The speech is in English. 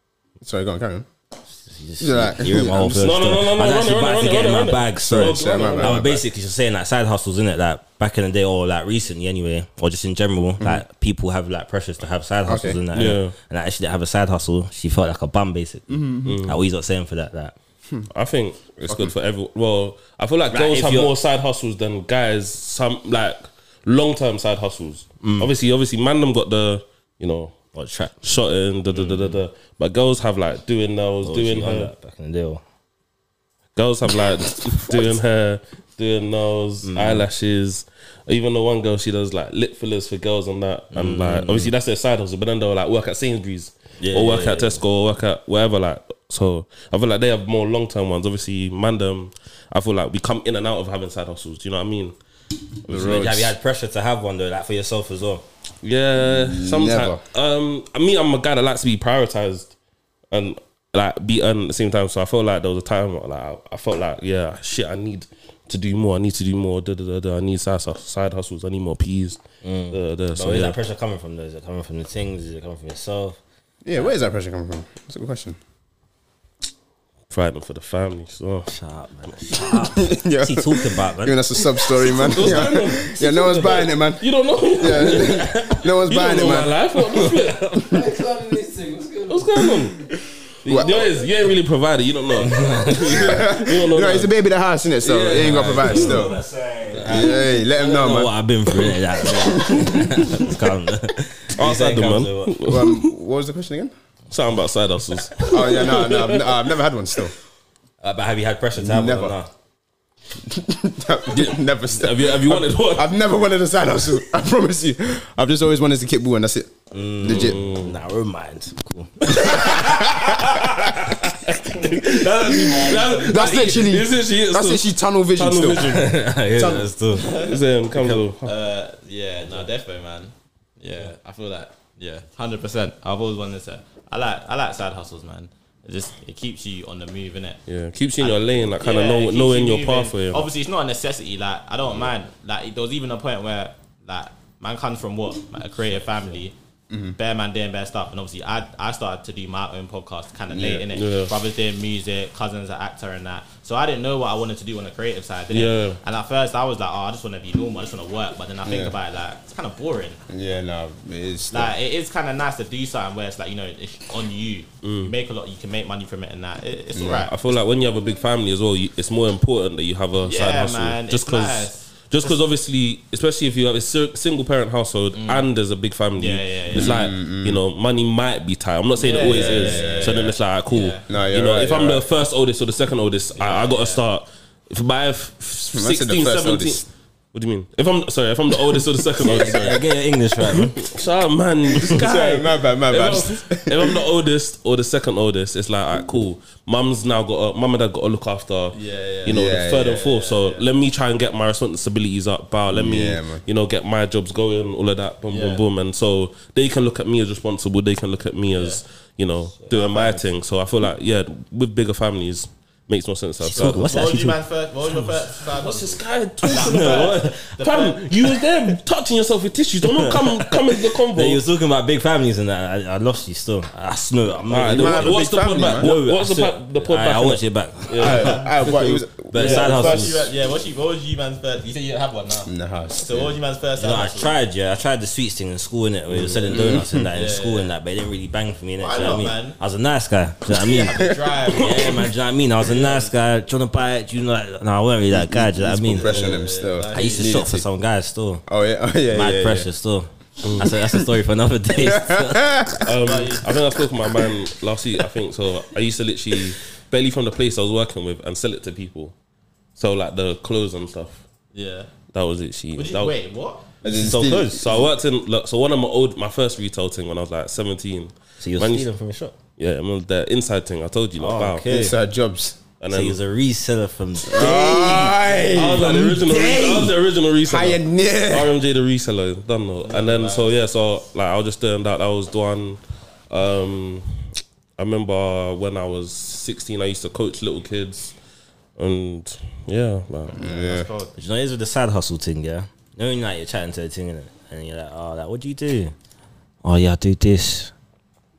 Sorry, go on, carry on. you just, You're like- you're in my whole I'm just- first No, no, story. no, no, no, I'm run actually it, about run to it, get in run it, my run it. bag, sorry. sorry, my bad, No, my but bad. basically, she's saying like side hustles, innit? Like back in the day, or like recently, anyway, or just in general, like people have like pressures to have side hustles Mm-hmm. Okay. and that. Yeah. innit? And like, if she didn't have a side hustle, she felt like a bum, basically. Mm-hmm, Mm. Like, what he's not saying for that, that. I think it's good for everyone. Well, I feel like girls if have you're- more side hustles than guys. Some like long term side hustles. Obviously, obviously, man, them got the you know Or trap. shot in da da da da da. But girls have like doing those, doing her. back in the day. or- Girls have like doing hair, doing nails, Mm. eyelashes. Even the one girl, she does like lip fillers for girls and that. And like, obviously, that's their side hustle. But then they'll like work at Sainsbury's Mm. Yeah, or work yeah, at yeah. Tesco or work at wherever. Like, so I feel like they have more long term ones. Obviously, Mandem, I feel like we come in and out of having side hustles. Do you know what I mean? Have you had pressure to have one though, like for yourself as well? Yeah, Never. sometimes. Um, I mean, I'm a guy that likes to be prioritized and like be earned at the same time. So I felt like there was a time where, like I, I felt like yeah, shit, I need to do more. I need to do more. Da, da, da, da. I need side, hus- side hustles. I need more peas. Mm. Da, da, da. But So where's yeah. that pressure coming from though? Is it coming from the things? Is it coming from yourself? Yeah, where is that pressure coming from? That's a good question. fighting for the family. So Shut up, man. Shut up. What's he talking about, Even man? that's a sub story, man. going on? Yeah, yeah no one's buying it, man. you don't know. No one's You don't buying it, know my man. life. What the flip? What's going on in this thing? What's going What's on? going on? What? You, ain't- you ain't really provided. You don't know. you don't know. No, that. he's a baby in the house, innit? So Yeah, he ain't got provided still. Hey, let him know, know what man. I've been through. innit, That, It's calm. Ask Adam, man. Um, what was the question again? Something about side hustles. Oh yeah, no, no, I've, no, I've never had one still. Uh, but have you had pressure to have Never. one? Or never. Still. Have you have you wanted one? I've never wanted a side hustle. I promise you. I've just always wanted to kick ball, and that's it. Mm. Legit. no? Narrow mind. Cool. that's, That's literally. That's literally. it. That's So- literally tunnel vision. Tunnel still. vision. yeah, that's still. It's, um, comes with- Uh, yeah, no, definitely, man. Yeah, I feel like yeah, hundred percent. I've always wanted to. I like I like side hustles, man. It just it keeps you on the move, innit? Yeah, keeps you in your lane, like kind Yeah, of it know, keeps knowing you your moving. pathway. Obviously, it's not a necessity. Like I don't mind. Like there was even a point where like man comes from what like, a creative family. Bear man doing bear stuff, and obviously I I started to do my own podcast kind of late in it. Yeah. Brothers doing music, cousins are actor and that. So I didn't know what I wanted to do on the creative side. Didn't Yeah. And at first I was like, oh, I just want to be normal, I just want to work. But then I think Yeah. about it, like it's kind of boring. Yeah, no, it is. Like it is kind of nice to do something where it's like you know it's on you. Mm. You make a lot, you can make money from it, and that it, it's alright. I feel like when you have a big family as well, you, it's more important that you have a side Yeah, hustle. man, just it's because, nice. just because, obviously, especially if you have a si- single parent household and there's a big family, Mm. Yeah, yeah, it's like Mm, you know, money might be tight. I'm not saying it always yeah, is. so then it's like, ah, cool. No, you're you know, right, if you're I'm the right. first oldest or the second oldest, I, I got to start. If I have 16, first 17. oldest. What do you mean? If I'm sorry, if I'm the oldest or the second oldest, sorry. Get your English right, man. Shut up, man. This guy. Sorry, my bad, my bad. If I'm, if I'm the oldest or the second oldest, it's like, alright, cool. Mum's now got a, mum and dad got to look after, yeah. you know, Yeah, the third yeah, and fourth. so let me try and get my responsibilities up, bow. Let me, Yeah, man. you know, get my jobs going, all of that, boom, Yeah. boom, boom. And so they can look at me as responsible. They can look at me as, you know, doing my thing. So I feel like, yeah, with bigger families, makes more sense. to have Talk- side what's What that? was She your talk- man first? What was your first? side What's hustle? this guy talking about? Fam, you was there touching yourself with tissues. Don't know, come come into the Yeah, you convo. were talking about big families and that. I, I lost you still. I snow. I'm not. Alright, No, might have a what's big the pod family, back? man. What- wait, What's the still- pod- the pod Aye, I back? watch it back. I, I, but it was, But yeah, side first hustles. you Yeah, what's you, what was you man's first? You said you didn't have one now. in the house. So what was you man's first? No, side I hustle? tried, yeah. I tried the sweets thing in school, innit? Where they were selling donuts and that in Yeah, school and that, but it didn't really bang for me, innit? Why Do you know what I not, mean? man? I was a nice guy. Do you know what I mean? Drive. yeah, man, do you know what I mean? I was a nice guy, trying to buy it, you know, like, no, I wasn't really that guy, do you know what I mean? Pressure them still. I used to shop for some guys still. Oh yeah, oh yeah, Mad yeah, yeah. pressure still. That's, a, that's a story for another day. Um, I think I spoke to my man last week. I think so. I used to literally barely from the place I was working with and sell it to people. So like the clothes and stuff. Yeah. That was it. She Would you, that was- wait, what? As in so steal- close. So I worked in. Look, so one of my old, my first retail thing when I was like seventeen. so you were Man, stealing from your shop. Yeah, I mean, the inside thing I told you. Like, Oh, wow. okay. Inside uh, jobs. And So then you was a reseller from. I was like the original. re- I was the original reseller. Pioneer. RMJ the reseller, done though. And then so yeah, so like I was just doing that. That was the one. Um, I remember when I was sixteen, I used to coach little kids, and yeah, like, Yeah. But you know, here's with the side hustle thing, yeah. You know, when, like you're chatting to a thing innit? and you're like, oh, like, what do you do? Oh, yeah, I do this.